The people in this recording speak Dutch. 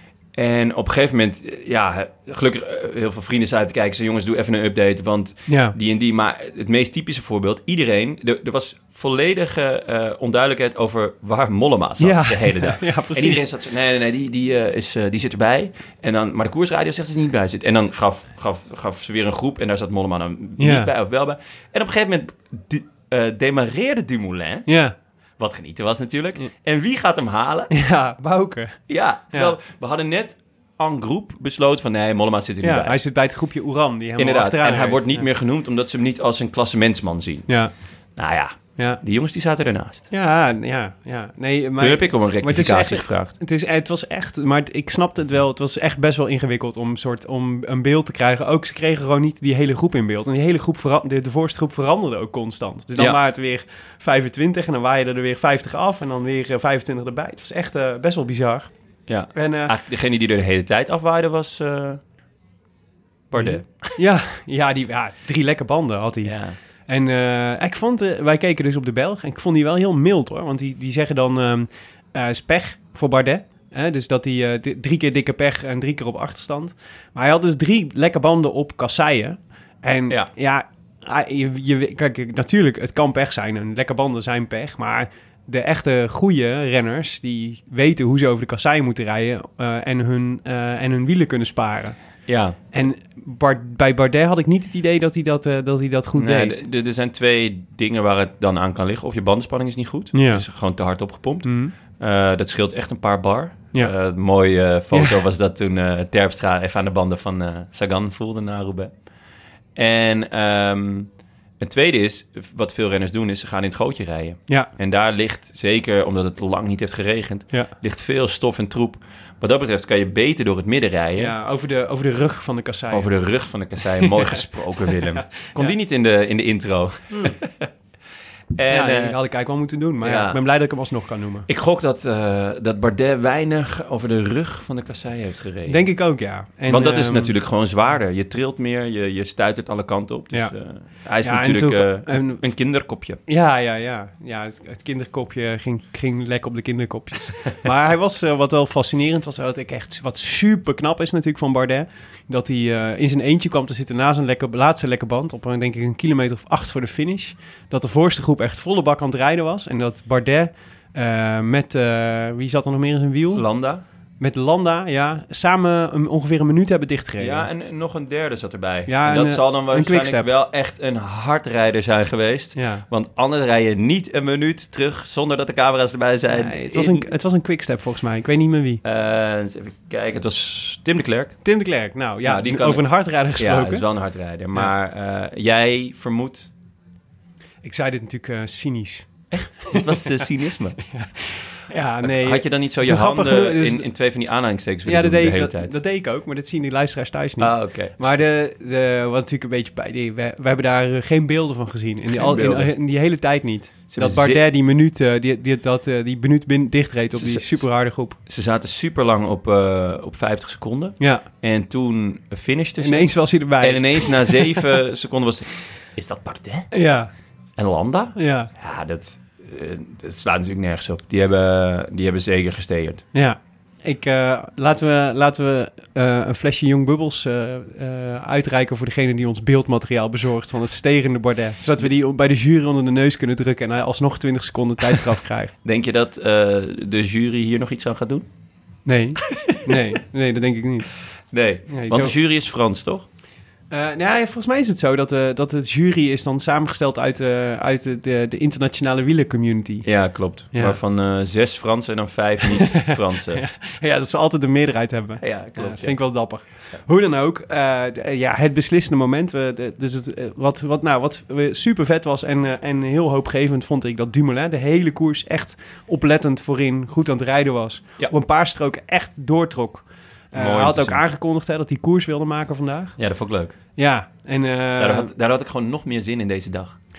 En op een gegeven moment, eh, ja, gelukkig eh, heel veel vrienden zaten te kijken. Ze jongens, doe even een update, want Ja. die en die. Maar het meest typische voorbeeld, iedereen, er, er was volledige eh, onduidelijkheid over waar Mollema zat Ja. de hele dag. Ja, En precies. iedereen zat zo, nee, nee, nee, die, die, eh, is, eh, die zit erbij. En dan, maar de koersradio zegt dat hij niet bij zit. En dan gaf, gaf, gaf ze weer een groep en daar zat Mollema dan Ja. niet bij of wel bij. En op een gegeven moment de, eh, demareerde Dumoulin, Ja, wat genieten was natuurlijk. En wie gaat hem halen? ja, Bouke. Ja, terwijl we hadden net en groep besloten van nee, Mollema zit er niet Ja, bij. hij zit bij het groepje Oeran, die helemaal Inderdaad, achteraan en hij rijdt. wordt niet Ja. meer genoemd omdat ze hem niet als een klassementsman zien. Ja, Nou ja, ja. die jongens die zaten ernaast. Ja, ja, ja. Nee, maar... Toen heb ik om een maar het is rectificatie echt- gevraagd. Het, is, het was echt, maar het- ik snapte het wel. Het was echt best wel ingewikkeld om, soort, om een beeld te krijgen. Ook ze kregen gewoon niet die hele groep in beeld. En die hele groep, vera- de, de voorste groep veranderde ook constant. Dus dan Ja. waren het weer 25 en dan waaiden er weer 50 af en dan weer eh, 25 erbij. Het was echt eh, best wel bizar. Ja. En, eh, Eigenlijk degene die er de hele tijd afwaaide was eh Bardet. ja, ja, die, ja, drie lekke banden had hij. Ja. En eh, ik vond, eh, wij keken dus op de Belg en ik vond die wel heel mild hoor. Want die, die zeggen dan ehm eh, is pech voor Bardet. Hè? Dus dat hij eh, di- drie keer dikke pech en drie keer op achterstand. Maar hij had dus drie lekke banden op kasseien. En ja, Ja. ah, je, je, kijk, natuurlijk, het kan pech zijn. En lekke banden zijn pech. Maar de echte goede renners, die weten hoe ze over de kasseien moeten rijden. eh, en, hun, eh, en hun wielen kunnen sparen. ja. En Bar- bij Bardet had ik niet het idee dat hij dat, eh, dat, hij dat goed Nee, deed. d- d- er zijn twee dingen waar het dan aan kan liggen. Of je bandenspanning is niet goed. Ja. Dus gewoon te hard opgepompt. Mhm. Eh, dat scheelt echt een paar bar. Ja. Eh, een mooie eh, foto was dat toen eh, Terpstra even aan de banden van eh, Sagan voelde na Roubaix. En ehm een tweede is, wat veel renners doen, is ze gaan in het gootje rijden. Ja, En daar ligt, zeker omdat het lang niet heeft geregend, ja. ligt veel stof en troep. Wat dat betreft kan je beter door het midden rijden. ja over, de, over de rug van de kassei. Over de rug van de kassei. Mooi gesproken, Willem. Kon die niet in de, in de intro? en, Hmm. ja, die eh, had ik eigenlijk wel moeten doen. Maar ja, ja. ik ben blij dat ik hem alsnog kan noemen. ik gok dat, eh, dat Bardet weinig over de rug van de kassei heeft gereden. Denk ik ook, ja. En, Want dat is ehm, natuurlijk gewoon zwaarder. Je trilt meer, je, je stuit het alle kanten op. Dus Ja. eh, hij is Ja, en natuurlijk toen- eh, en- een kinderkopje. Ja, ja, ja. ja het, het kinderkopje ging, ging lek op de kinderkopjes. maar hij was, eh, wat wel fascinerend was, wat, ik echt, wat super knap is natuurlijk van Bardet, dat hij eh, in zijn eentje kwam te zitten na zijn lekker, laatste lekke band, op een, denk ik een kilometer of acht voor de finish. Dat de voorste groep echt volle bak aan het rijden was. En dat Bardet eh, met, eh, wie zat er nog meer in zijn wiel? Landa. met Landa, ja, samen een- ongeveer een minuut hebben dichtgereden. Ja, en, en nog een derde zat erbij. Ja, en dat een, eh, zal dan waarschijnlijk quickstep. wel echt een hardrijder zijn geweest. ja. Want anders rij je niet een minuut terug zonder dat de camera's erbij zijn. Nee, het, was een, het was een quickstep volgens mij. Ik weet niet meer wie. Eh, eens even kijken, het was Tim de Klerk. Tim de Klerk. Nou ja, Nou, die kan- over een hardrijder Ja, gesproken. het is wel een hardrijder. Maar eh, jij vermoedt... Ik zei dit natuurlijk eh, cynisch. Dit was eh, cynisme. Ja, nee. Had je dan niet zo je Toen grappig handen genoeg- dus- in, in twee van die aanhalingstekens ja, willen dat doen deed, de ik, hele dat, tijd? dat deed ik ook, maar dat zien die luisteraars thuis niet. ah, oké. Maar de, de, wat natuurlijk een beetje bij die, we, we hebben daar eh, geen beelden van gezien. In die, al, in, beelden. in die hele tijd niet. Ze dat hebben Bardet die minuut, eh, die, die, dat, eh, die minuut bin, dichtreed op Ze- die ze- superharde groep. Ze zaten super lang op, eh, op 50 seconden. Ja, En toen finishte ze. ineens was hij erbij. En ineens na 7 seconden was het... Is dat Bardet? Ja, En Landa? ja, Ja, dat, eh, dat slaat natuurlijk nergens op. Die hebben, die hebben zeker gesteerd. ja. Ik, eh, laten we, laten we eh, een flesje Jong Bubbels eh, eh, uitreiken voor degene die ons beeldmateriaal bezorgt van het sterende Bardet. Zodat we die bij de jury onder de neus kunnen drukken en hij alsnog 20 seconden tijdstraf krijgt. Denk je dat eh, de jury hier nog iets aan gaat doen? Nee, nee, nee, dat denk ik niet. Nee. Nee, Want zo- de jury is Frans, toch? Eh, nou ja, volgens mij is het zo dat, eh dat het jury is dan samengesteld uit, eh, uit de, de, de internationale wielencommunity. Ja, klopt. Ja. Waarvan eh, zes Fransen en dan vijf niet-Fransen. ja. Ja, dat ze altijd de meerderheid hebben. Ja, klopt. Eh, vind ik wel dapper. Hoe dan ook, eh, d- eh, ja, het beslissende moment. we- de- dus het, eh, wat, wat, nou, wat super vet was en, eh, en heel hoopgevend vond ik dat Dumoulin de hele koers echt oplettend voorin goed aan het rijden was. Ja. Op een paar stroken echt doortrok. Eh, Mooi om hij had te ook zien. aangekondigd hè, dat hij koers wilde maken vandaag. Ja, dat vond ik leuk. Ja, en, eh, Daar had, daar had ik gewoon nog meer zin in deze dag.